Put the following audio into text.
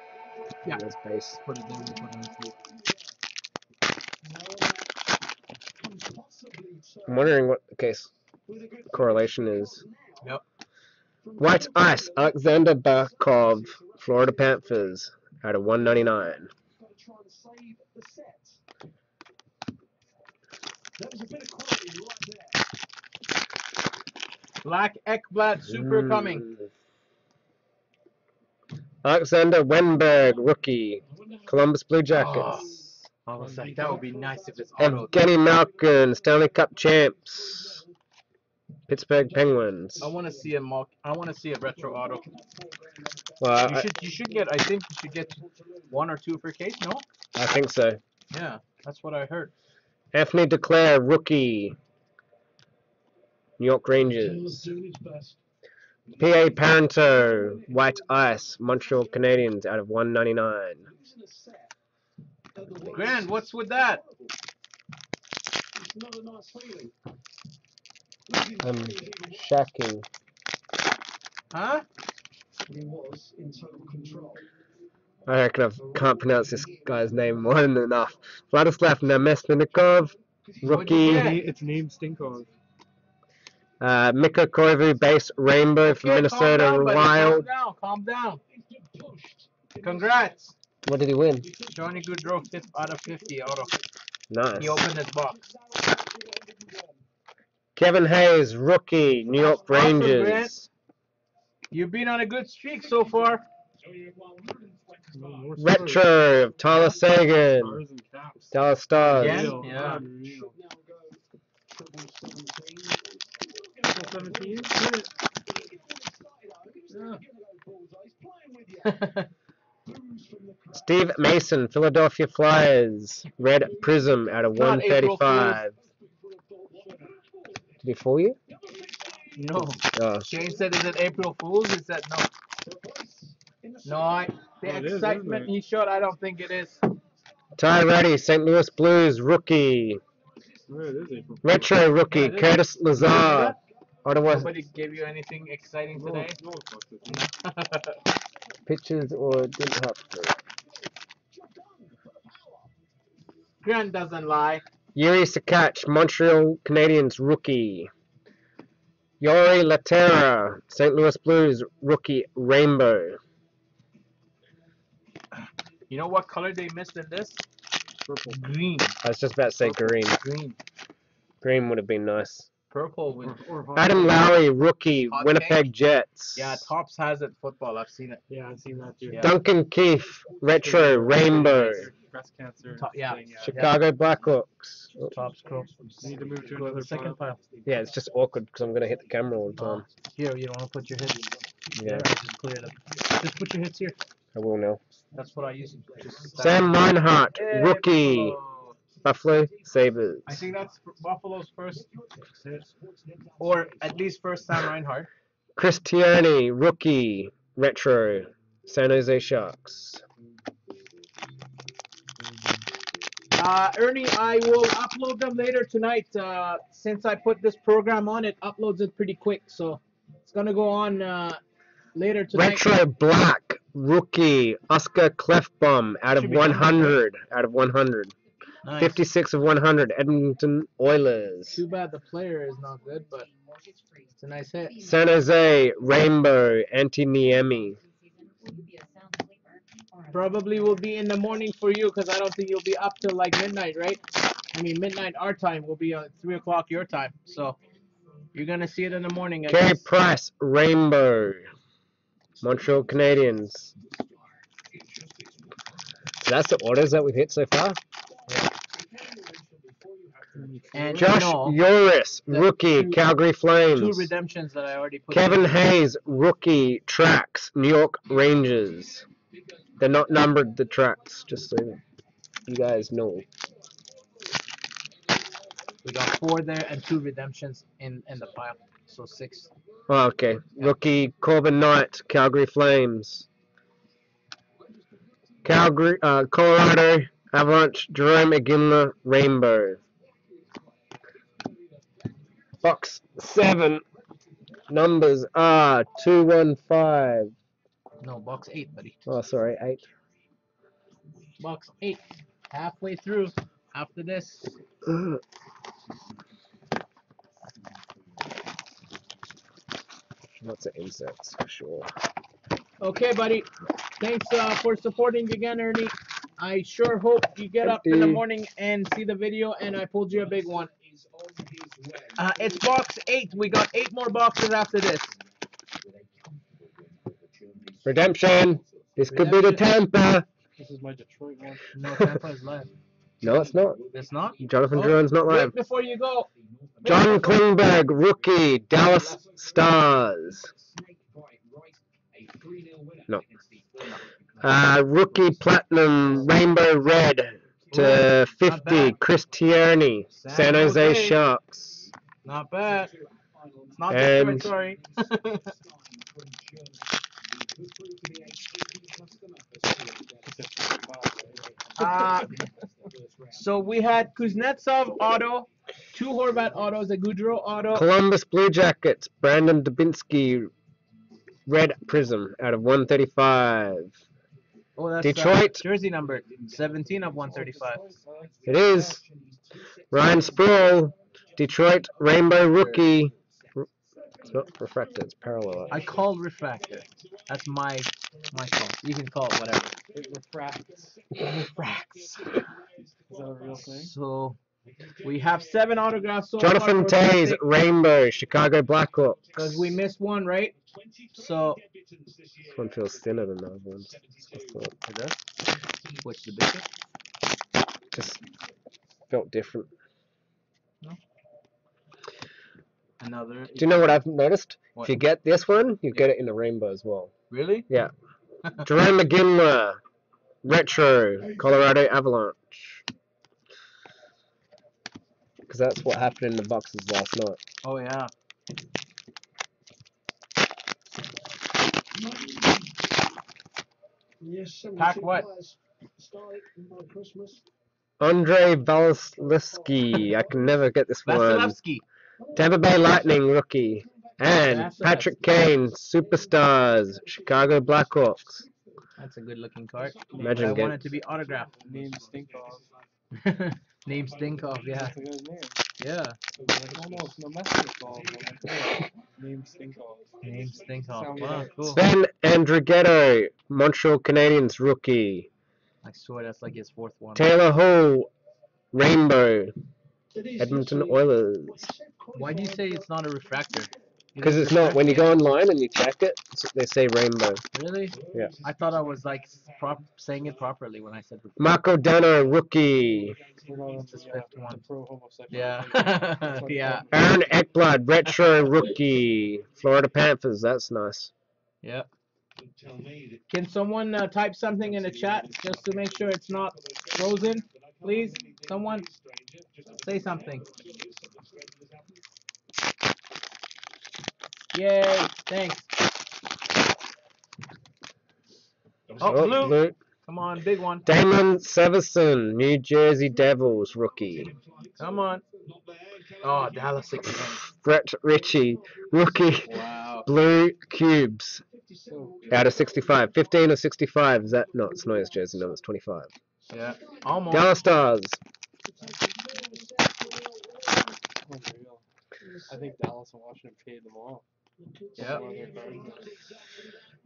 Yeah. That's base. Put it in. Put it in the sleeve. I'm wondering what the case correlation is. Yep. White Ice, Alexander Barkov, Florida Panthers, out of 199. Black Ekblad super coming. Mm. Alexander Wennberg, rookie, Columbus Blue Jackets. I was like, that would be nice if it's auto. Evgeny Malkin, Stanley Cup champs, Pittsburgh Penguins. I want to see a mock. I want to see a retro auto. Well, You I, should. You should get. I think you should get one or two per case. No. I think so. Yeah, that's what I heard. Anthony Duclair, rookie, New York Rangers. P.A. Parenteau, White Ice, Montreal Canadiens, out of 199. Grand, what's with that? I'm shacking. Huh? I reckon I can't pronounce this guy's name more than enough. Vladislav Namestnikov, rookie. It's it's named Stinkov. Uh, Mikko Koivu, base Rainbow from Minnesota calm down, Wild. Calm down. Calm down. Congrats. What did he win? Johnny Gaudreau, fifth out of 50 auto. Nice. He opened his box. Kevin Hayes, rookie, New York Awesome, Rangers. Grant. You've been on a good streak so far. No. Retro of Tyler Seguin, Stars. Dallas Stars. Again? Unreal, Yeah. unreal. Full 17? Hit it. Steve Mason, Philadelphia Flyers, Red Prism out of Not 135. Did he fool you? no. Oh, Shane said, "Is it April Fool's?" He said, "No." No, I. The Well, it is, excitement it? he showed, I don't think it is. Ty Reddy, St. Louis Blues rookie, it is April. retro rookie, Yeah. Curtis Lazar. Ottawa Nobody gave you anything exciting No, today. no one fucked with me. pictures or didn't have to. Grant doesn't lie. Jiri Sekac, Montreal Canadiens rookie. Jori Lehtera, St. Louis Blues rookie, rainbow. You know what color they missed in this? Purple. Green. I was just about to say green. Green. Green would have been nice. Purple with. Or, or Adam pink. Lowry, rookie, Hot Winnipeg Jets. Yeah, Topps has it football. I've seen it. Yeah, I've seen that too. Yeah. Duncan Keith, retro, rainbow. Breast cancer. Top- yeah. thing, yeah. Chicago Blackhawks. Topps crow. You need to move to Go another second pile. pile. Yeah, it's just awkward because I'm going to hit the camera all the time. here, you don't want to put your hits. Yeah, There, just clear them. Just put your hits here. I will now. That's what I use. Just Sam Reinhart, Hey, rookie, Buffalo. Buffalo Sabres. I think that's Buffalo's first, or at least first Sam Reinhart. Christiani, rookie, retro, San Jose Sharks. Uh, Ernie, I will upload them later tonight. Uh, since I put this program on, it uploads it pretty quick, so it's gonna go on uh, later tonight. Retro Black, rookie Oscar Klefbom out of Should be done by now. 100. Out of 100. Nice. 56 of 100. Edmonton Oilers. Too bad the player is not good, but it's a nice hit. San Jose Rainbow Antti Niemi. Probably will be in the morning for you because I don't think you'll be up till like midnight, right? I mean, midnight our time will be uh, 3 o'clock your time. So you're going to see it in the morning. I Carey guess. Price Rainbow. Montreal Canadiens. So that's the orders that we've hit so far. And Josh Jooris, rookie, two- Calgary two Flames. redemptions that I already put. Kevin in. Hayes, rookie, tracks, New York Rangers. They're not numbered, the tracks, just so you guys know. We got four there and two redemptions in, in the pile. So six. Oh, okay. Rookie, Corbin Knight, Calgary Flames. Calgary, uh, Colorado, Avalanche, Jarome Iginla, Rainbow. Box 7. Numbers are 215. No, box eight, buddy. Oh, sorry, 8. Box eight. Halfway through. After this. Lots of insects, for sure. Okay, buddy. Thanks uh, for supporting again, Ernie. I sure hope you get up in the morning and see the video, and I pulled you a big one. Uh, it's box eight. We got eight more boxes after this. Redemption! This could be the Tampa! This is my Detroit one. No, Tampa is live. No, it's not. It's not? Jonathan Oh, Drouin's not live. Before you go. Wait John Klingberg, rookie, Dallas Stars. No. Uh, rookie platinum rainbow red to 50, bad. Chris Tierney, San San Jose Jose. Sharks. Not bad. It's not And- sorry. Uh, so we had Kuznetsov auto, two Horvat autos, a Gaudreau auto. Columbus Blue Jackets, Brandon Dubinsky, red prism out of 135. Oh, that's Detroit. Uh, jersey number 17 of 135. It is Ryan Sproul, Detroit Rainbow rookie. It's not refracted, it's parallel. I called refractor. That's my my fault. You can call it whatever. It refracts. It Refracts. Is that a real thing? So we have seven autographs so Jonathan Toews, Rainbow, Chicago Blackhawks. because we missed one, right? So This one feels thinner than the other ones. I thought. it does. Which the bigger? Just felt different. Another. Do you know what I've noticed? What? If you get this one, you get it in the rainbow as well. Really? Yeah. Jerome McGinley, retro, Colorado Avalanche. Because that's what happened in the boxes last night. Oh yeah. Yes, Pack what? players started by Andrei Vasilevskiy, I can never get this one. Vasilevskiy. Tampa Bay Lightning rookie. And Patrick Kane, Superstars, Chicago Blackhawks. That's a good looking card. Imagine I want it to be autographed. Name Stinkoff. Name Stinkov, yeah. That's the guy's name. Yeah. No, no, it's no Mestikov. Name Stinkov. Name Stinkoff. Sound Wow, right. cool. Sven Andrighetto, Montreal Canadiens rookie. I swear that's like his fourth one. Taylor Hall, Rainbow, Edmonton Oilers. Why do you say it's not a refractor? Because it's not. When you go online and you check it, they say rainbow. Really? Yeah. I thought I was like prop saying it properly when I said refractor. Marco Dano, rookie. We're not into This the, fifth the one. pro homosexual. Yeah. Yeah. Aaron Ekblad, retro rookie. Florida Panthers. That's nice. Yeah. Can someone uh, type something in the chat just to make sure it's not frozen? Please, someone say something. Yay! Thanks. Oh, blue. Come on, big one. Damon Severson, New Jersey Devils rookie. Come on. Oh, Dallas again. Brett Ritchie, rookie. Wow. Blue cubes. Out of 65. 15 or 65. Is that? No, it's not his jersey. No, it's 25. Yeah, almost. Dallas Stars. I think Dallas and Washington paid them all. Yeah. One of their cards.